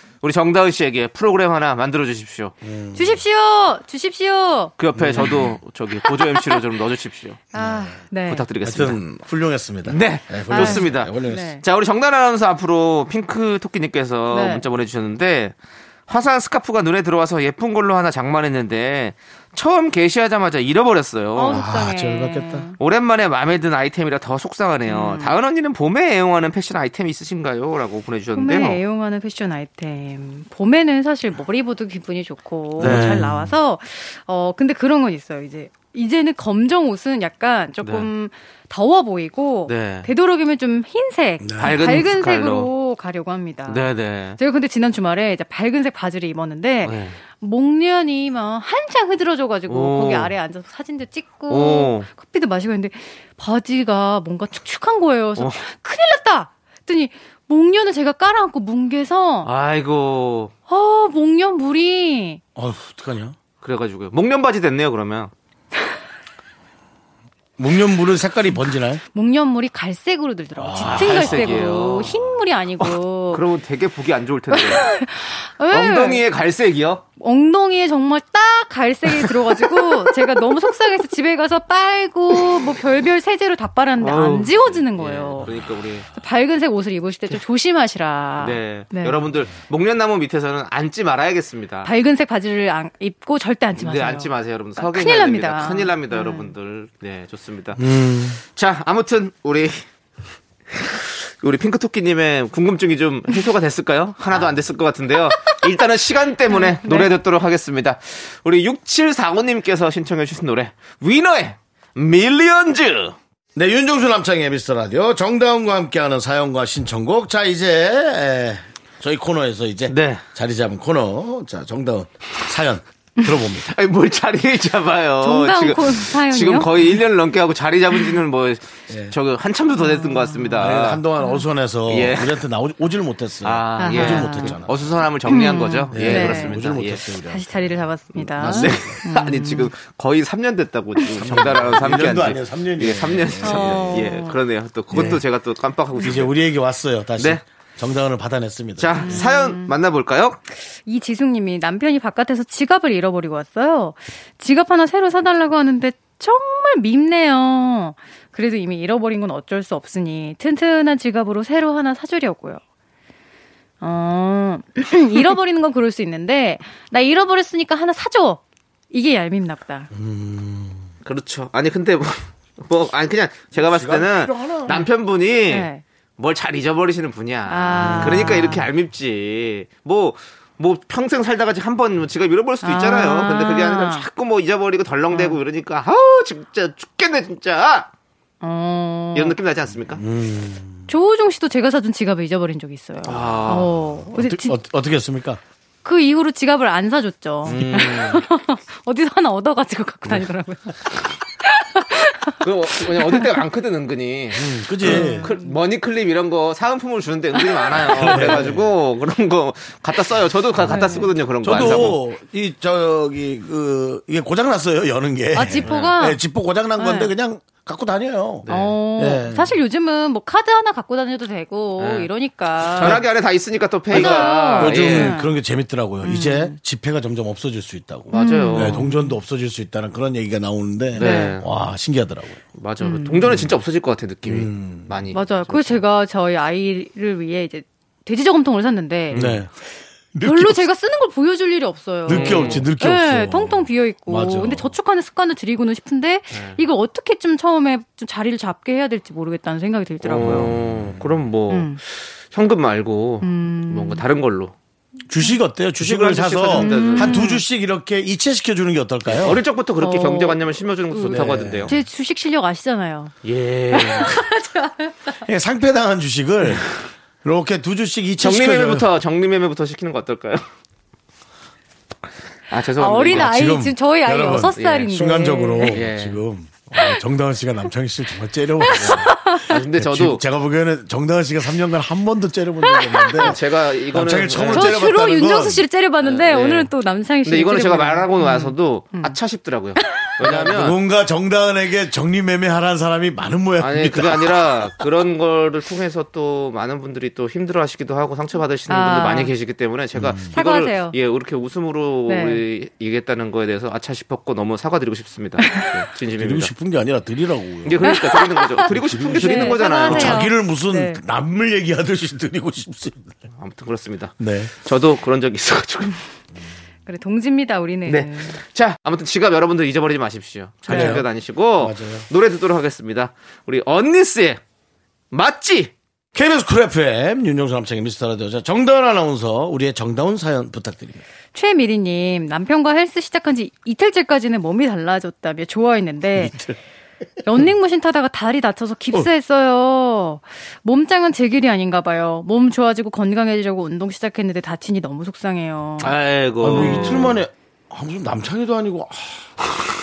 우리 정다은 씨에게 프로그램 하나 만들어 주십시오. 주십시오. 주십시오. 그 네. 옆에 저도 저기 보조 MC로 좀 넣어주십시오. 아, 네. 부탁드리겠습니다. 하여튼 훌륭했습니다. 네, 훌륭했- 좋습니다. 네, 훌륭했습니다. 네. 자, 우리 정단 아나운서 앞으로 핑크 토끼님께서 네. 문자 보내주셨는데 화사한 스카프가 눈에 들어와서 예쁜 걸로 하나 장만했는데 처음 게시하자마자 잃어버렸어요. 어, 속상해. 아, 절박했다. 오랜만에 마음에 든 아이템이라 더 음. 속상하네요. 다은 언니는 봄에 애용하는 패션 아이템 있으신가요? 라고 보내주셨는데요. 봄에 애용하는 패션 아이템. 봄에는 사실 머리보도 기분이 좋고 네. 잘 나와서 어 근데 그런 건 있어요. 이제 이제는 검정 옷은 약간 조금 더워 보이고 네. 되도록이면 좀 흰색, 밝은 색으로 가려고 합니다. 네네. 제가 근데 지난 주말에 이제 밝은색 바지를 입었는데 네. 목련이 막 한창 흐드러져가지고 오. 거기 아래 앉아서 사진도 찍고 오. 커피도 마시고 했는데 바지가 뭔가 축축한 거예요. 어. 그래서 큰일 났다. 했더니 목련을 제가 깔아앉고 뭉개서 아이고. 어 목련 물이 어휴, 어떡하냐. 그래가지고요. 목련 바지 됐네요, 그러면. 목련 물은 색깔이 번지나요? 목련 물이 갈색으로 들더라고. 요 짙은 아, 갈색이에요. 갈색으로 흰 물이 아니고 그러면 되게 보기 안 좋을 텐데. 예. 엉덩이에 갈색이요? 엉덩이에 정말 딱 갈색이 들어가지고 제가 너무 속상해서 집에 가서 빨고 뭐 별별 세제로 다 빨았는데 어우. 안 지워지는 거예요. 예, 그러니까 우리 밝은색 옷을 입으실 때 좀 조심하시라. 네. 여러분들 목련나무 밑에서는 앉지 말아야겠습니다. 밝은색 바지를 안- 입고 절대 앉지 마세요. 네, 앉지 마세요, 여러분. 아, 서게 큰일 가야 됩니다. 납니다. 큰일 납니다, 네. 여러분들. 네, 좋습니다. 자, 아무튼 우리 우리 핑크토끼님의 궁금증이 좀 해소가 됐을까요? 하나도 안 됐을 것 같은데요. 일단은 시간 음, 때문에 네. 노래 듣도록 하겠습니다. 우리 6745님께서 신청해 주신 노래 위너의 밀리언즈. 네, 윤정수 남창의 미스터 라디오 정다운과 함께하는 사연과 신청곡. 자, 이제 에, 저희 코너에서 이제 네. 자리 잡은 코너. 자, 정다운 사연 들어봅니다. 아니 뭘 자리 잡아요. 정다운 지금, 콘그 사연이요? 지금 거의 1년 넘게 하고 자리 잡은 지는 뭐 저거 한참도 더 됐던 것 아니, 네, 같습니다. 한동안 어선에서 예. 우리한테 나오질 못했어요. 아, 아하. 예. 오질 못했잖아. 어수선함을 정리한 거죠? 예, 네. 그렇습니다. 오질 예. 못했어요. 우리 다시 자리를 잡았습니다. 네. 아니 지금 거의 3년 됐다고 지금 정달하는 3년 년도 아니에요, 삼 년이에요. 예, 3년. 어. 예, 그러네요. 또 그것도 제가 또 깜빡하고 이제 있어요. 우리에게 왔어요. 다시. 네. 정당을 받아냈습니다. 자, 사연 만나볼까요? 이지숙님이 남편이 바깥에서 지갑을 잃어버리고 왔어요. 지갑 하나 새로 사달라고 하는데 정말 밉네요. 그래도 이미 잃어버린 건 어쩔 수 없으니 튼튼한 지갑으로 새로 하나 사주려고요. 어, 잃어버리는 건 그럴 수 있는데 나 잃어버렸으니까 하나 사줘. 이게 얄밉나 보다. 그렇죠. 아니, 근데 뭐, 뭐, 아니, 그냥 제가 봤을 때는 남편분이 네. 뭘 잘 잊어버리시는 분이야. 아. 그러니까 이렇게 얄밉지. 뭐, 뭐 평생 살다가 한번 뭐 지갑 잃어버릴 수도 있잖아요. 아. 근데 그게 아니라 자꾸 뭐 잊어버리고 덜렁대고 이러니까 아우 진짜 죽겠네 진짜 어, 이런 느낌 나지 않습니까? 조우종 씨도 제가 사준 지갑을 잊어버린 적이 있어요. 아. 어, 근데 지- 어, 떻게 했습니까? 그 이후로 지갑을 안 사줬죠. 음. 어디서 하나 얻어가지고 네. 갖고 다니더라고요. 그 그냥 어릴 때 많거든 은근히 음, 음, 그지? 클- 머니 클립 이런 거 사은품을 주는데 은근히 많아요. 그래가지고 그런 거 갖다 써요. 저도 가- 갖다 쓰거든요 그런 거 안 사고. 저도 이 저기 그 이게 고장 났어요 여는 게. 아, 지퍼가? 네, 지퍼 고장 난 건데 그냥 갖고 다녀요. 어, 네. 사실 요즘은 뭐 카드 하나 갖고 다녀도 되고 이러니까. 전화기 안에 다 있으니까 또 페이가 맞아요. 요즘 예. 그런 게 재밌더라고요. 이제 지폐가 점점 없어질 수 있다고. 맞아요. 네, 동전도 없어질 수 있다는 그런 얘기가 나오는데 네. 와 신기하더라고요. 맞아. 동전은 진짜 없어질 것 같아 느낌이 음. 많이. 음. 맞아요. 그렇죠. 그 제가 저희 아이를 위해 이제 돼지 저금통을 음. 샀는데 네. 별로 제가 쓰는 걸 보여줄 일이 없어요. 늦게 없지, 늦게 네, 없어. 통통 비어 있고. 맞아. 네. 근데 저축하는 습관을 들이고는 싶은데 이걸 어떻게 좀 처음에 좀 자리를 잡게 해야 될지 모르겠다는 생각이 들더라고요. 어, 그럼 뭐 음. 현금 말고 뭔가 다른 걸로. 주식 어때요? 주식을 주식을 사서 주식을 음. 한 두 주씩 이렇게 이체시켜 주는 게 어떨까요? 어릴 적부터 그렇게 어. 경제관념을 심어주는 것도 좋다고 네. 하던데요. 제 주식 실력 아시잖아요. 예. 예, 상패당한 주식을 이렇게 두 주씩 이체시켜 주는 정리매매부터 정리매매부터 시키는 거 어떨까요? 아 아, 죄송합니다. 어린 아이 지금 지금, 저희 아이 여러분, 여섯 살인데 순간적으로 예. 지금 어, 정다은 씨가 남창희 씨를 정말 째려봤어요. 아, 근데 저도 네, 제가 보기에는 정다은 씨가 3년간 한 번도 째려본 적이 없는데 제가 이거는 네. 남창희 처음으로 저 째려봤다는 주로 건 윤정수 씨를 째려봤는데 오늘은 또 남창희 씨. 근데 네, 이거는 제가 말하고 음. 나서도 아차 싶더라고요. 아. 왜냐하면 누군가 정다은에게 정리매매하라는 사람이 많은 모양입니다. 아니 그게 아니라 그런 거를 통해서 또 많은 분들이 또 힘들어하시기도 하고 상처받으시는 아. 분들 많이 계시기 때문에 제가 음. 이거를 사과하세요. 예 이렇게 웃음으로 네. 우리 얘기했다는 거에 대해서 아차 싶었고 너무 사과드리고 싶습니다. 네, 드리고 진심입니다. 싶은 게 아니라 드리라고요. 이게 그러니까 드리는 거죠. 드리고 싶은 게 드리는 네, 거잖아요. 사과하세요. 자기를 무슨 네. 남을 얘기하듯이 드리고 싶습니다. 아무튼 그렇습니다. 네. 저도 그런 적이 있어가지고. 음. 그래 동지입니다 우리는. 네. 자, 아무튼 지갑 여러분들 잊어버리지 마십시오. 잘 그래요. 챙겨 다니시고 맞아요. 노래 듣도록 하겠습니다. 우리 언니스의 맞지? KBS 쿨 FM 윤정수 남창희 미스터라디오 자, 정다은 아나운서 우리의 정다운 사연 부탁드립니다. 최미리님 남편과 헬스 시작한 지 이틀째까지는 몸이 달라졌다며 좋아했는데 런닝머신 타다가 다리 다쳐서 깁스했어요. 몸짱은 제 길이 아닌가 봐요. 몸 좋아지고 건강해지려고 운동 시작했는데 다치니 너무 속상해요. 아이고. 아니, 뭐 이틀 만에 아, 무슨 남창희도 아니고